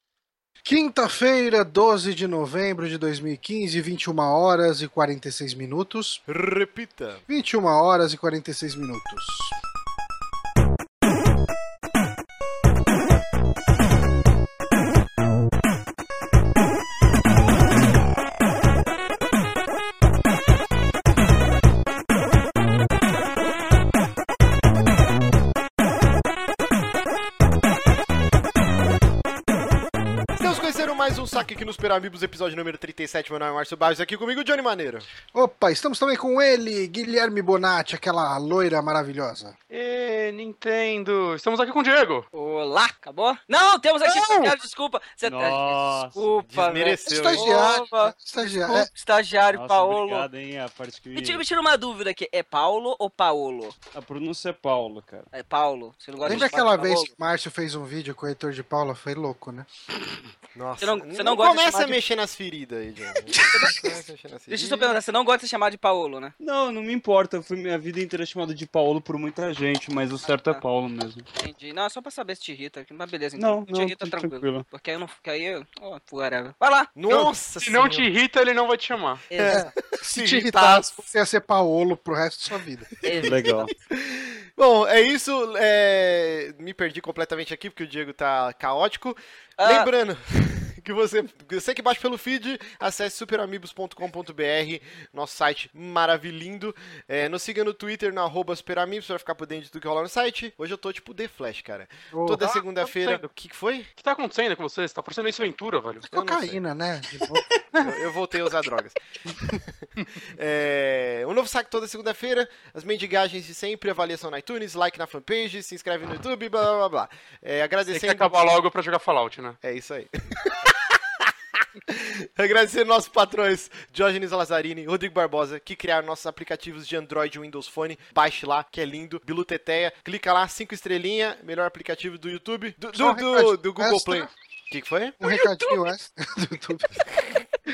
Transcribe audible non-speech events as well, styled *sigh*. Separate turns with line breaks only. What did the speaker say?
Quinta-feira, 12 de novembro de 2015, 21 horas e 46 minutos.
Repita.
21 horas e 46 minutos.
Estamos conhecendo mais um saque aqui nos Peramibos, episódio número 37. Meu nome é Márcio Barros, aqui comigo Johnny Maneiro.
Opa, estamos também com ele, Guilherme Bonatti, aquela loira maravilhosa.
Ê, Nintendo! Estamos aqui com o Diego!
Olá, acabou? Não, temos aqui. Cara, desculpa. Você... tá-
Nossa,
desculpa, velho.
Desmereceu. hein?
Estagiário,
Opa.
estagiário.
Desculpa,
É,
estagiário,
Nossa,
Paolo.
obrigado, hein? A parte que
Me tira, me tira uma dúvida aqui. É Paulo ou Paolo?
a pronúncia é Paulo, cara.
É Paulo. Você não gosta
lembra
de falar
aquela vez que
Paolo?
o Márcio fez um vídeo com o Heitor de Paula? Foi louco, né?
Nossa,
Você não- você não gosta de
começa
chamar
a
de-
mexer nas feridas aí,
*laughs*
Johnny. Não começa a mexer nas
Deixa eu
feridas.
só perguntar, você não gosta de ser chamado de Paolo, né?
Não, não me importa. eu Fui minha vida inteira chamada de Paulo por muita gente, mas o certo é
tá.
Paulo mesmo.
Entendi. Não, é só pra saber se te irrita. Mas beleza, então.
Não,
te
não,
irrita
tá
tranquilo.
tranquilo.
Porque aí eu não. Porque aí eu. Ó, whatever. Vai lá!
Nossa
Se não te
Senhora.
irrita, ele não vai te chamar.
Exa-
Se
Se
te irritasse,
irritasse.
você ia ser Paolo pro resto da sua vida.
exa-
Legal. tá
Bom, é isso. é, Me perdi completamente aqui porque o Diego tá caótico.
Ah.
Lembrando. *laughs* Que você, você que baixa pelo feed, acesse superamigos.com.br, nosso site maravilhindo. É, nos siga no Twitter, no arroba superamigos, pra ficar por dentro de tudo que rola no site. Hoje eu tô tipo The Flash, cara. Toda
tá
segunda-feira. O
acontecendo.
que, que foi?
O que tá acontecendo com você? Você tá parecendo isso aventura, velho.
É
Eu não sei.
cocaína, né? De novo.
Eu, eu voltei a usar
*laughs*
drogas. É, um novo saque toda segunda-feira. As mendigagens de sempre, avaliação no iTunes, like na fanpage, se inscreve no YouTube, blá blá blá. blá. É,
Tem
agradecendo.
que acabar logo pra jogar Fallout, né?
É isso aí. *laughs* Agradecendo nossos patrões Diógenes Lazzarini e Rodrigo Barbosa, que criaram nossos aplicativos de Android e Windows Phone. Baixe lá, que é lindo. Biluteteia. Clica lá, 5 estrelinha, melhor aplicativo do YouTube. Do,
Só
do,
um
do,
recadinho
do Google
extra.
Play. O que, que foi?
Um recadinho extra *laughs* do YouTube.